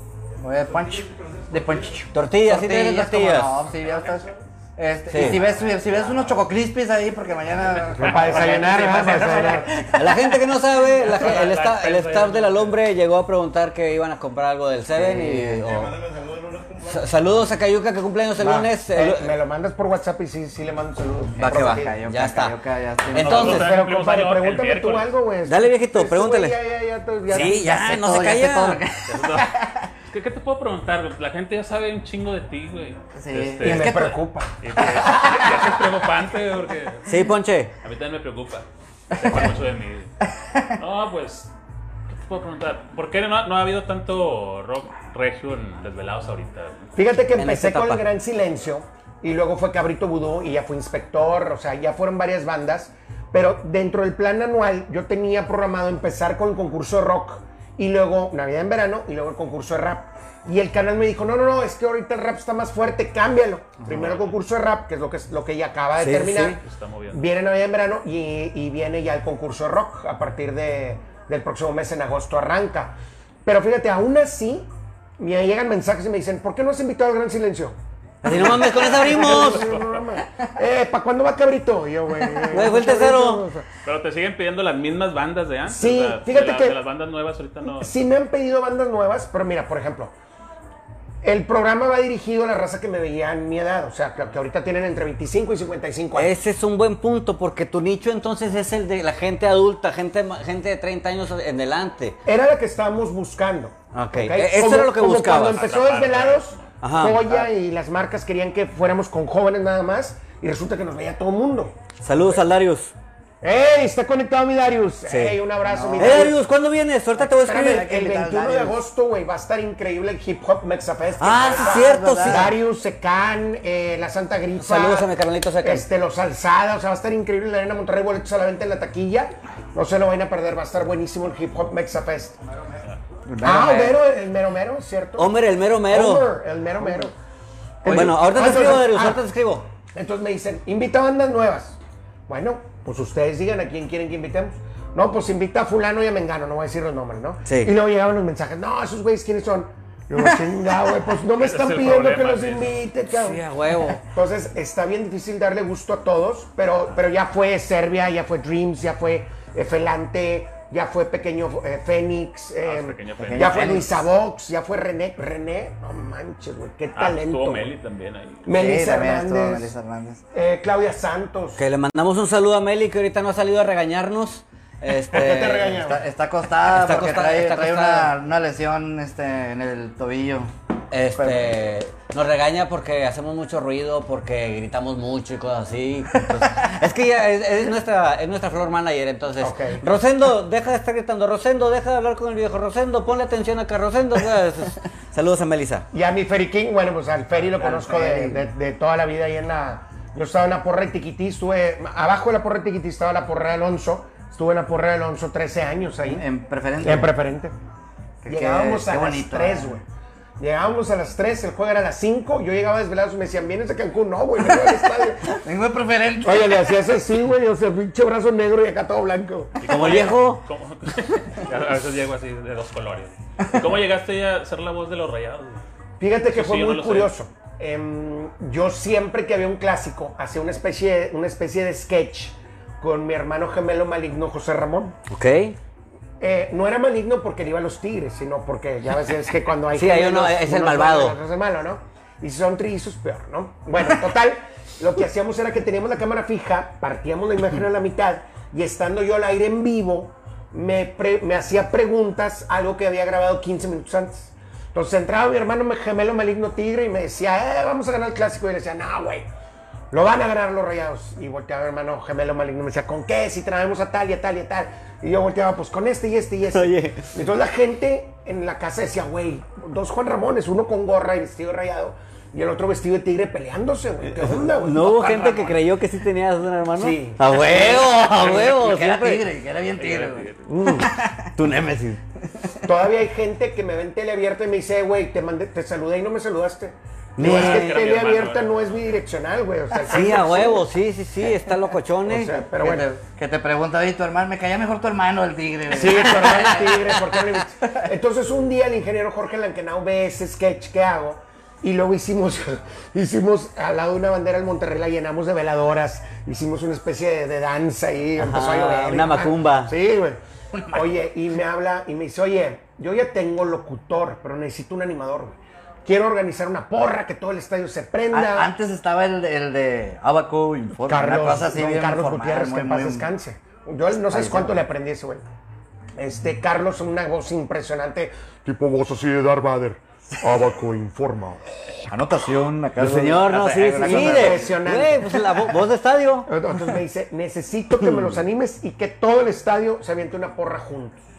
Voy de punch. De punch. Tortillas, sí tienen como tortillas. No, sí, ya estás. Este, Sí. Y si ves, si ves unos chococrispis ahí, porque mañana. Para desayunar, Sí, ¿verdad? para Para desayunar. desayunar. A la gente que no sabe, la ge- el, La sta- el despensa staff ya. del alumbre llegó a preguntar que iban a comprar algo del Seven y. o- Sa- Saludos a Cayuca que cumpleaños el Va, lunes. eh, el- me lo mandas por WhatsApp y sí, sí le mando un saludo. Va que va. Prometida. Cayuca, ya está. Cayuca, ya está. Entonces, Nosotros Pero, cumplimos compadre, año el pregúntame tú miércoles. algo, güey. Dale, viejito, Este güey pregúntale. Ya, ya, ya, te- ya- sí, ya, sé no todo, se ya sé calla. todo lo que- ¿Qué, qué te puedo preguntar? La gente ya sabe un chingo de ti, güey. Sí. Este, Y Y es que me tú- preocupa. y pues, ya es preocupante, güey, porque Sí, Ponche. a mí también me preocupa. Se acuerda mucho de mí. No, pues, ¿qué te puedo preguntar? ¿Por qué no, no ha habido tanto rock regio en Desvelados ahorita? güey? Fíjate que En empecé esta con el etapa. Gran Silencio y luego fue Cabrito Vudú y ya fue Inspector, o sea, ya fueron varias bandas, pero dentro del plan anual yo tenía programado empezar con el concurso de rock y luego Navidad en verano y luego el concurso de rap. Y el canal me dijo, no, no, no, es que ahorita el rap está más fuerte, cámbialo. Primero concurso de rap, que es lo que, lo que ya acaba de Sí, terminar. sí. Se está moviendo. Viene Navidad en verano y, y viene ya el concurso de rock a partir de- del próximo mes, en agosto arranca. Pero fíjate, aún así, me llegan mensajes y me dicen, ¿por qué no has invitado al Gran Silencio? Así no mames, con eso abrimos. No, no, no, no. eh, ¿para cuándo va Cabrito? Y Yo, güey. Güey, fue el tercero. Pero te siguen pidiendo las mismas bandas de antes. Sí, o sea, de fíjate la- que- de las bandas nuevas ahorita no. Sí me han pedido bandas nuevas, pero mira, por ejemplo, el programa va dirigido a la raza que me veía en mi edad, o sea, que, que ahorita tienen entre 25 y 55 años. Ese es un buen punto porque tu nicho entonces es el de la gente adulta, gente, ma- gente de 30 años en delante. Era la que estábamos buscando. Ok, ¿ok? e- eso Como- era lo que como buscabas. Cuando empezó Atrapar, Desvelados, Ajá. Joya y las marcas querían que fuéramos con jóvenes nada más, y resulta que nos veía todo el mundo. Saludos a Darius. ¡Ey! Está conectado mi Darius. ¡Ey! Un abrazo, mi Eh, Darius. Darius, ¿cuándo vienes? Ahorita te voy a Espérame, escribir. que el invitar al 21 de Darius. agosto, güey, va a estar increíble el Hip Hop Mexa Fest. Ah, sí, Ahorita cierto, sí. Darius, Secan, eh, La Santa Grifa. Saludos a mi carnalito Secán. Este, Los Alzada, o sea, va a estar increíble la Arena Monterrey, boletos a la venta en la taquilla. No se lo van a perder, va a estar buenísimo el Hip Hop Mexa Fest. ah, Homero, el mero mero, ¿cierto? Homer, el mero mero. Homer, el mero mero. Oye, Bueno, ahorita te Ah, escribo, entonces- Darius, ah, ahorita te escribo. entonces me dicen, invita bandas nuevas. Bueno, pues ustedes digan a quién quieren que invitemos. No, pues invita a fulano y a Mengano, no voy a decir los nombres, ¿no? Sí. Y luego llegaban los mensajes, no, esos güeyes quiénes son. Yo, chinga, güey, pues no me Ese están es el pidiendo que problema, los sí. invite, cabrón. Sí, a huevo. Entonces está bien difícil darle gusto a todos, pero, pero ya fue Serbia, ya fue Dreams, ya fue eh, Felante, ya fue Pequeño eh, Fénix, eh, Ah, Pequeño Fénix. ya fue Fénix. Luisa Vox, ya fue René. René, no manches, güey, qué Ah, talento. estuvo güey. Meli también ahí. Sí, Melissa también estuvo Hernández. Melissa Hernández. Eh, Claudia Santos. Que le mandamos un saludo a Meli que ahorita no ha salido a regañarnos. Este, ¿Por qué te regañó? Está, está acostada Está porque acostada, trae, está trae acostada. Una, una lesión este, en el tobillo. Este, nos regaña porque hacemos mucho ruido, porque gritamos mucho y cosas así. Entonces, es que ya es, es nuestra, es nuestra floor manager, entonces. Ok. Rosendo, deja de estar gritando. Rosendo, deja de hablar con el viejo. Rosendo, ponle atención acá. Rosendo, o sea, es- es- saludos a Melissa. Y a mi Ferry King, bueno, pues al Ferry lo Al conozco de, Ferry. de- de toda la vida ahí en la. Yo estaba en la porra de Tiquití, estuve. Abajo de la porra de Tiquití estaba la porra de Alonso. Estuve en la porra de Alonso 13 años ahí. En, En preferente. preferente. Qué- Llegábamos qué a las bonito, 3, eh. güey. Llegábamos a las 3, el juego era a las 5. Yo llegaba desvelado y me decían, ¿vienes de Cancún? No, güey, me voy al estadio. Tengo de preferente. Oye, le hacías así, güey, o sea, pinche brazo negro y acá todo blanco. ¿Y Como cómo el lleg- viejo. cómo- a veces llego así de dos colores. ¿Y ¿Cómo llegaste a ser la voz de los rayados? Fíjate que Eso fue sí, yo no muy lo sé. curioso. Em, yo siempre que había un clásico, hacía una especie, de- una especie de sketch con mi hermano gemelo maligno José Ramón. Ok. Eh, no era maligno porque le iba a los tigres, sino porque ya ves es que cuando hay. Sí, hay gemelos, uno- es el uno malvado. bueno y el otro es el malo, ¿no? Y si son trillizos, peor, ¿no? Bueno, total, lo que hacíamos era que teníamos la cámara fija, partíamos la imagen a la mitad y estando yo al aire en vivo, me, pre- me hacía preguntas, algo que había grabado 15 minutos antes. Entonces entraba mi hermano me- gemelo maligno tigre y me decía, eh, vamos a ganar el clásico. Y le decía, no, güey, lo van a ganar los rayados. Y volteaba mi hermano gemelo maligno y me decía, ¿con qué? Si traemos a tal y a tal y a tal. Y yo volteaba, pues con este y este y este. Oye. Entonces la gente en la casa decía, güey, dos Juan Ramones, uno con gorra y vestido rayado y el otro vestido de tigre peleándose, güey. ¿Qué onda, güey? Eh, ¿No Dos hubo Juan gente que Ramones. creyó que sí tenías un hermano? Sí. A huevo, a huevo. Y que era siempre. tigre, que era bien tigre, güey. Tu némesis. Todavía hay gente que me ve en teleabierta y me dice, güey, te, mandé- te saludé y no me saludaste. No, es que Era mi tele hermano, abierta ¿eh? no es bidireccional, güey. O sea, Sí, a huevo, sí, sí, sí, está eh. locochone. O sea, pero que, bueno. te, que te pregunta, oye, tu hermano, me caía mejor tu hermano el tigre. güey". Sí, tu hermano es tigre, ¿por qué no le invitas? Entonces un día el ingeniero Jorge Lankenau ve ese sketch que hago y luego hicimos, hicimos al lado de una bandera en Monterrey, la llenamos de veladoras, hicimos una especie de, de danza y empezó a Ajá, llover. y una tal. macumba. Sí, güey. Oye, y me habla y me dice, oye, yo ya tengo locutor, pero necesito un animador, güey. Quiero organizar una porra, que todo el estadio se prenda. A- antes estaba el, el de Abaco Informe, Carlos, una cosa así don bien Carlos formal, Gutiérrez, muy- que en paz muy- descanse. Yo no sé cuánto le aprendí a ese güey. Este, Carlos, una voz impresionante. Tipo voz así de Darth Vader. Abaco informa. Anotación acá. El señor, no, sí, Hace- sí, una cosa- mire, impresionante. güey, pues la vo- voz de estadio. Entonces me dice, necesito que me los animes y que todo el estadio se aviente una porra juntos.